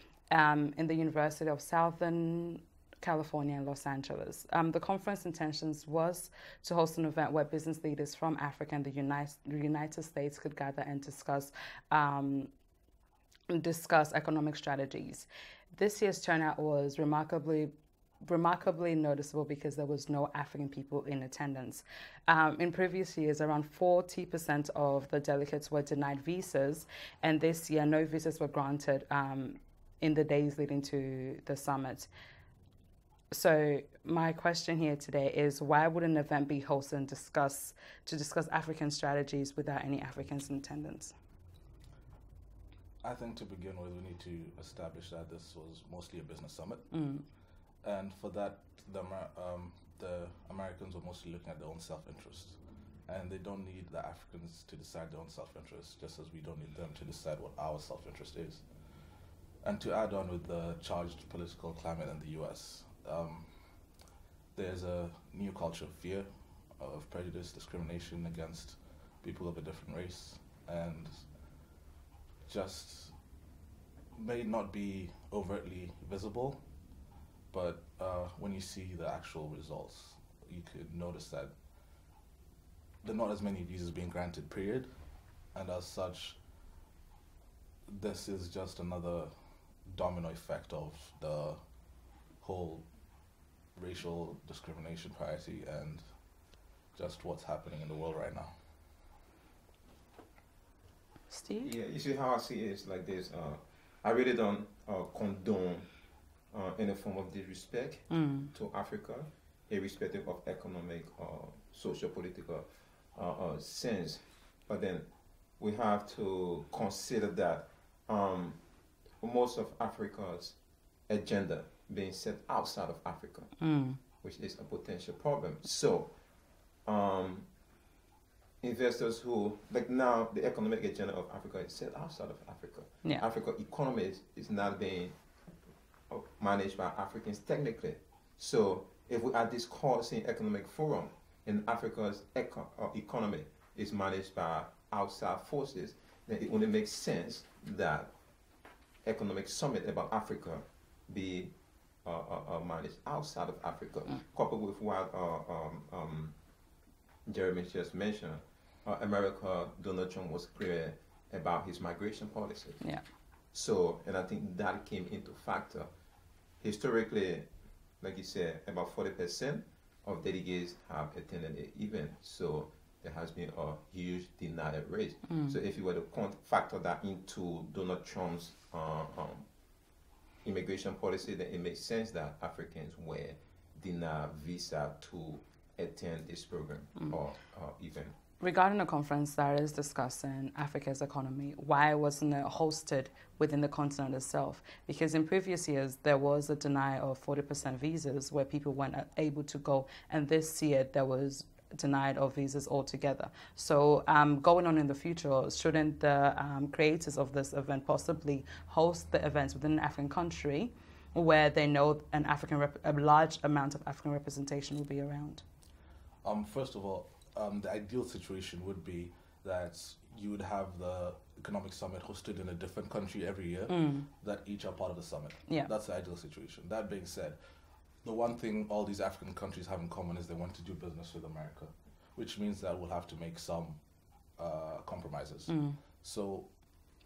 um, in the University of Southern California and Los Angeles. Um, the conference intentions was to host an event where business leaders from Africa and the United, United States could gather and discuss um, discuss economic strategies. This year's turnout was remarkably remarkably noticeable because there was no African people in attendance. Um, in previous years, around 40% of the delegates were denied visas, and this year, no visas were granted um, in the days leading to the summit. So my question here today is why would an event be hosted and discuss to discuss African strategies without any Africans in attendance? I think to begin with, we need to establish that this was mostly a business summit. Mm and for that, the um, the Americans were mostly looking at their own self-interest, and they don't need the Africans to decide their own self-interest, just as we don't need them to decide what our self-interest is. And to add on with the charged political climate in the U.S., um, there's a new culture of fear, of prejudice, discrimination against people of a different race, and just may not be overtly visible, but uh, when you see the actual results, you could notice that there are not as many visas being granted, period. And as such, this is just another domino effect of the whole racial discrimination parity and just what's happening in the world right now. Steve? Yeah, you see how I see it is like this. Uh, I really don't uh, condone uh, in a form of disrespect mm. to Africa, irrespective of economic or social political uh, uh, sense. But then we have to consider that um, most of Africa's agenda being set outside of Africa, mm. which is a potential problem. So, um, investors who like now the economic agenda of Africa is set outside of Africa. Yeah. Africa economy is, is not being managed by Africans technically. So if we are discussing economic forum and Africa's eco- uh, economy is managed by outside forces, then it only makes sense that economic summit about Africa be uh, uh, uh managed outside of Africa, mm. coupled with what uh, um, um, Jeremy just mentioned. Uh, America, Donald Trump was clear about his migration policy. Yeah. So, and I think that came into factor. Historically, like you said, about 40% of delegates have attended the event. So there has been a huge denial rate. Mm. So if you were to factor that into Donald Trump's uh, um, immigration policy, then it makes sense that Africans were denied visa to attend this program mm. or uh, event regarding a conference that is discussing Africa's economy, why wasn't it hosted within the continent itself? Because in previous years, there was a denial of 40% visas where people weren't able to go, and this year there was denied of visas altogether. So um, going on in the future, shouldn't the um, creators of this event possibly host the events within an African country where they know an African a large amount of African representation will be around? Um, first of all, um, the ideal situation would be that you would have the economic summit hosted in a different country every year mm. that each are part of the summit. Yeah. That's the ideal situation. That being said, the one thing all these African countries have in common is they want to do business with America, which means that we'll have to make some uh, compromises. Mm. So